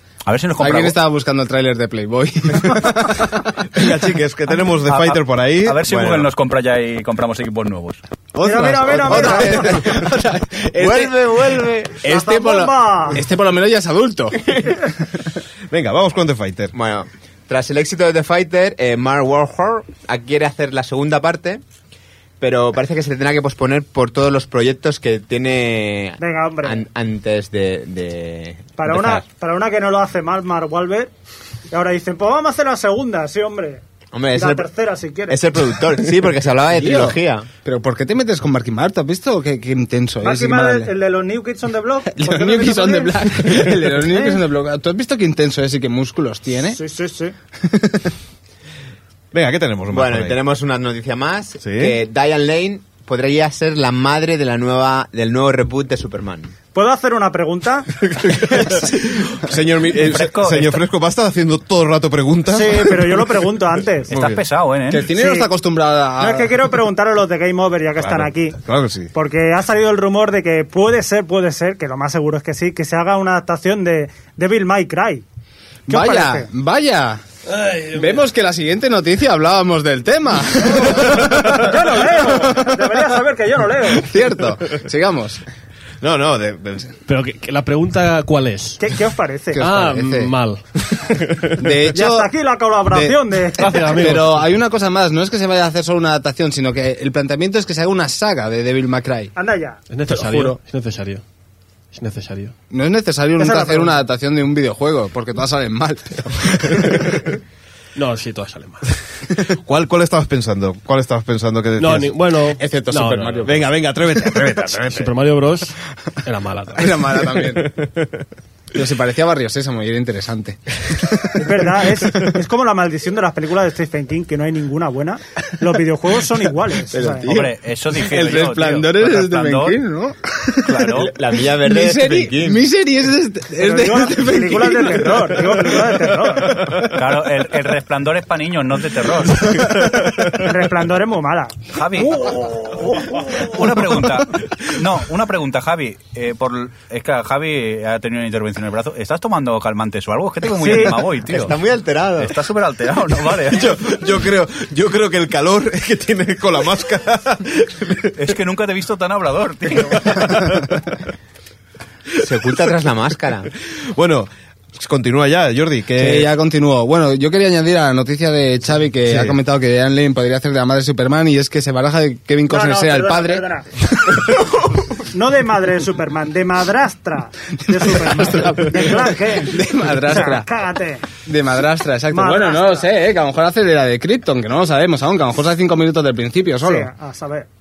A ver si nos alguien compramos. estaba buscando el tráiler de Playboy. Venga, chiques, que tenemos The A- a- Fighter por ahí. A ver si Bueno. Google nos compra ya y compramos equipos nuevos. Mira, mira, mira, Otra mira. vez. Este- Vuelve, vuelve. Este por, lo, ¡Catapumba! este por lo menos ya es adulto. Venga, vamos con The Fighter. Bueno, tras el éxito de The Fighter, eh, Mark Warhol quiere hacer la segunda parte, pero parece que se tendrá que posponer por todos los proyectos que tiene Venga, hombre. an- antes de. de Para empezar. una, para una que no lo hace mal, Mark Wahlberg. Y ahora dicen, pues vamos a hacer la segunda, sí, hombre. Hombre, es la el- tercera, si quieres. Es el productor, sí, porque se hablaba de Tío. trilogía. Pero ¿por qué te metes con Marky Mart? ¿Has visto qué, qué intenso Más es? que y qué mal mala el, le- el de los New Kids on the Block. ¿por Los qué no New te Kids on the pones? Black. El de los New Kids on the Black. ¿Tú has visto qué intenso es y qué músculos tiene? Sí, sí, sí. Venga, ¿qué tenemos? más Bueno, por y ahí? tenemos una noticia más, que Diane Lane podría ser la madre de la nueva del nuevo reboot de Superman. ¿Puedo hacer una pregunta? Señor, Mi- eh, Fresco, señor está- Fresco, ¿basta haciendo todo el rato preguntas? Sí, pero yo lo pregunto antes. Muy Estás bien. pesado, ¿eh? Que el cine no Sí. está acostumbrado a... No, es que quiero preguntar a los de Game Over ya que están aquí. Claro que sí. Porque ha salido el rumor de que puede ser, puede ser, que lo más seguro es que sí, que se haga una adaptación de Devil May Cry. ¿Qué os Vaya, parece? vaya. Vemos que la siguiente noticia hablábamos del tema. Yo no leo. Deberías saber que yo no leo. Cierto. Sigamos. No, no, de- de- Pero que- que la pregunta, ¿cuál es? ¿Qué, qué os parece? ¿Qué os Ah, parece? mal. De Y hecho, hasta aquí la colaboración de... Gracias, amigos. pero hay una cosa más. No es que se vaya a hacer solo una adaptación, sino que el planteamiento es que se haga una saga de Devil May Cry. Anda ya. Es Te lo necesario. juro. Es necesario. Es necesario. No es necesario Esa es nunca la hacer pregunta. una adaptación de un videojuego, porque todas salen mal. pero- No, sí, todas salen mal. ¿Cuál, ¿Cuál estabas pensando? ¿Cuál estabas pensando que decías? No, ni- bueno. Excepto no, Super no, no. Mario Bros. Venga, venga, atrévete. Atrévete, atrévete. Super Mario Bros. era mala. también. Era mala también. Pero si parecía Barrio Sésamo y era interesante. Es verdad, es, es como la maldición de las películas de Stephen King, que no hay ninguna buena. Los videojuegos son iguales. o sea, Hombre, eso dije El yo, tío. resplandor El es el de resplandor, Benkin, ¿no? Claro. La milla verde de Stephen Misery, King. Misery es de, este, es pero de- digo, de Stephen películas de King. terror, digo películas de terror. Claro, el, el resplandor es para niños, no es de terror. El resplandor es muy mala. Javi, una pregunta. No, una pregunta, Javi. Eh, por, es que Javi ha tenido una intervención en el brazo. ¿Estás tomando calmantes o algo? Es que tengo muy Sí. ánimo hoy, tío. Está muy alterado. Está súper alterado, ¿no? Vale. Yo, yo creo, yo creo que el calor que tiene con la máscara. Es que nunca te he visto tan hablador, tío. Se oculta tras la máscara. Bueno, continúa ya, Jordi. Que Sí, ya continúo. Bueno, yo quería añadir a la noticia de Xavi que Eh, Sí. ha comentado que Dan Lane podría hacer de la madre de Superman y es que se baraja de Kevin No, Costner no, sea el perdona, padre. perdona. No de madre de Superman, de madrastra de Superman. De Clark Kent. De madrastra. O sea, cágate. De madrastra, exacto. Madrastra. Bueno, no lo sé, eh, que a lo mejor hace de la de Krypton, que no lo sabemos aún, que a lo mejor hace cinco minutos del principio solo. Sí, a saber.